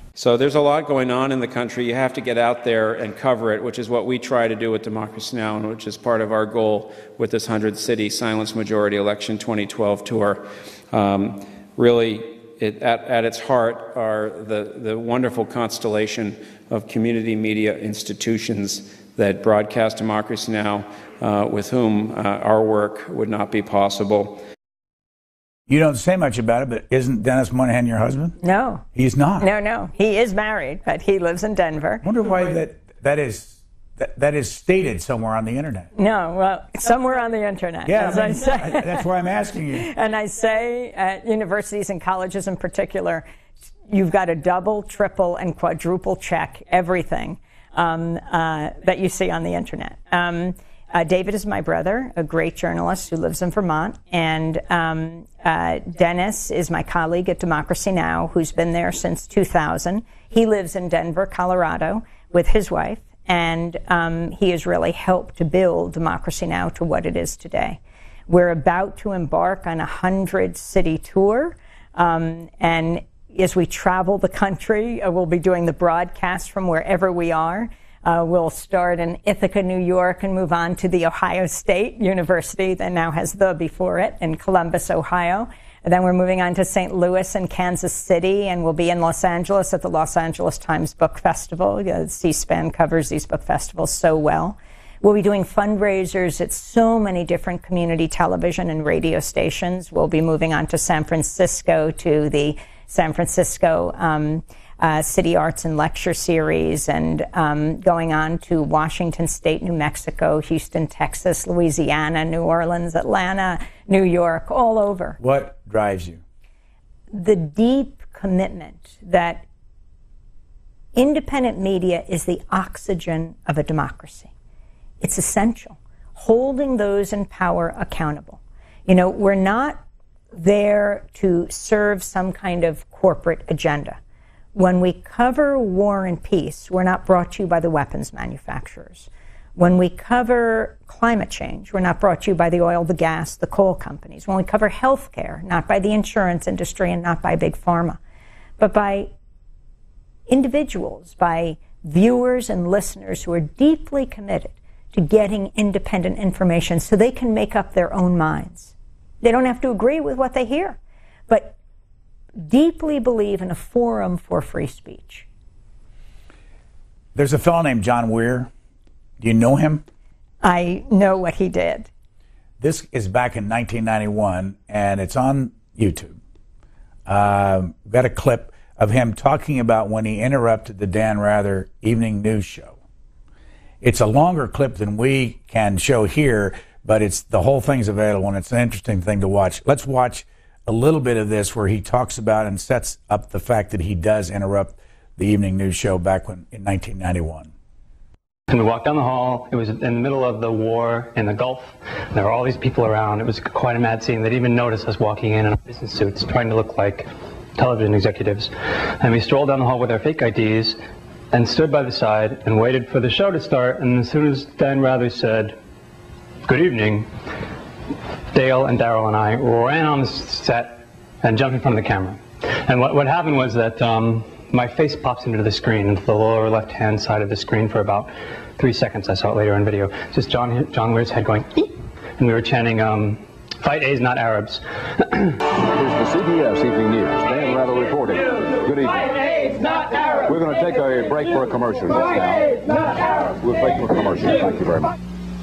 so there's a lot going on in the country. You have to get out there and cover it, which is what we try to do with Democracy Now! and which is part of our goal with this 100 city silence majority election 2012 tour. Um, really, it, at, at, its heart are the, the wonderful constellation of community media institutions that broadcast Democracy Now! Uh, with whom uh, our work would not be possible. You don't say much about it, but isn't Dennis Moynihan your husband? No. He's not. No, no. He is married, but he lives in Denver. I wonder why that that is that, that is stated somewhere on the internet. No, well, somewhere on the internet. Yeah, I, mean. I, that's why I'm asking you. And I say at universities and colleges in particular, you've got to double, triple, and quadruple check everything um, uh, that you see on the internet. Um, uh, David is my brother, a great journalist who lives in Vermont, and um, uh, Dennis is my colleague at Democracy Now!, who's been there since 2000. He lives in Denver, Colorado, with his wife, and um, he has really helped to build Democracy Now! to what it is today. We're about to embark on a hundred city tour, um, and as we travel the country, uh, we'll be doing the broadcast from wherever we are. Uh, we'll start in Ithaca, New York, and move on to the Ohio State University that now has the before it in Columbus, Ohio. And then we're moving on to St. Louis and Kansas City, and we'll be in Los Angeles at the Los Angeles Times Book Festival. Uh, C-SPAN covers these book festivals so well. We'll be doing fundraisers at so many different community television and radio stations. We'll be moving on to San Francisco to the San Francisco um, uh, City Arts and Lecture Series, and um, going on to Washington State, New Mexico, Houston, Texas, Louisiana, New Orleans, Atlanta, New York, all over. What drives you? The deep commitment that independent media is the oxygen of a democracy. It's essential. Holding those in power accountable. You know, we're not there to serve some kind of corporate agenda. When we cover war and peace, we're not brought to you by the weapons manufacturers. When we cover climate change, we're not brought to you by the oil, the gas, the coal companies. When we cover healthcare, not by the insurance industry and not by big pharma, but by individuals, by viewers and listeners who are deeply committed to getting independent information so they can make up their own minds. They don't have to agree with what they hear, but deeply believe in a forum for free speech. There's a fellow named John Weir. Do you know him? I know what he did. This is back in 1991, and it's on YouTube. Uh, got a clip of him talking about when he interrupted the Dan Rather evening news show. It's a longer clip than we can show here, but it's the whole thing's available, and it's an interesting thing to watch. Let's watch a little bit of this where he talks about and sets up the fact that he does interrupt the evening news show back when, in 1991. And we walked down the hall. It was in the middle of the war in the Gulf. There were all these people around. It was quite a mad scene. They didn't even notice us walking in in our business suits, trying to look like television executives. And we strolled down the hall with our fake IDs and stood by the side and waited for the show to start. And as soon as Dan Rather said, good evening, Dale and Daryl and I ran on the set and jumped in front of the camera. And what, what happened was that um, my face pops into the screen, into the lower left-hand side of the screen for about three seconds. I saw it later on video. Just John, John Weir's head going, Eep! and we were chanting, um, fight AIDS, not Arabs. Here's the CBS Evening News. Dan Rather reporting. Good evening. Fight AIDS, not Arabs. We're going to take a break for a commercial just now. We'll break for a commercial. Thank you very much.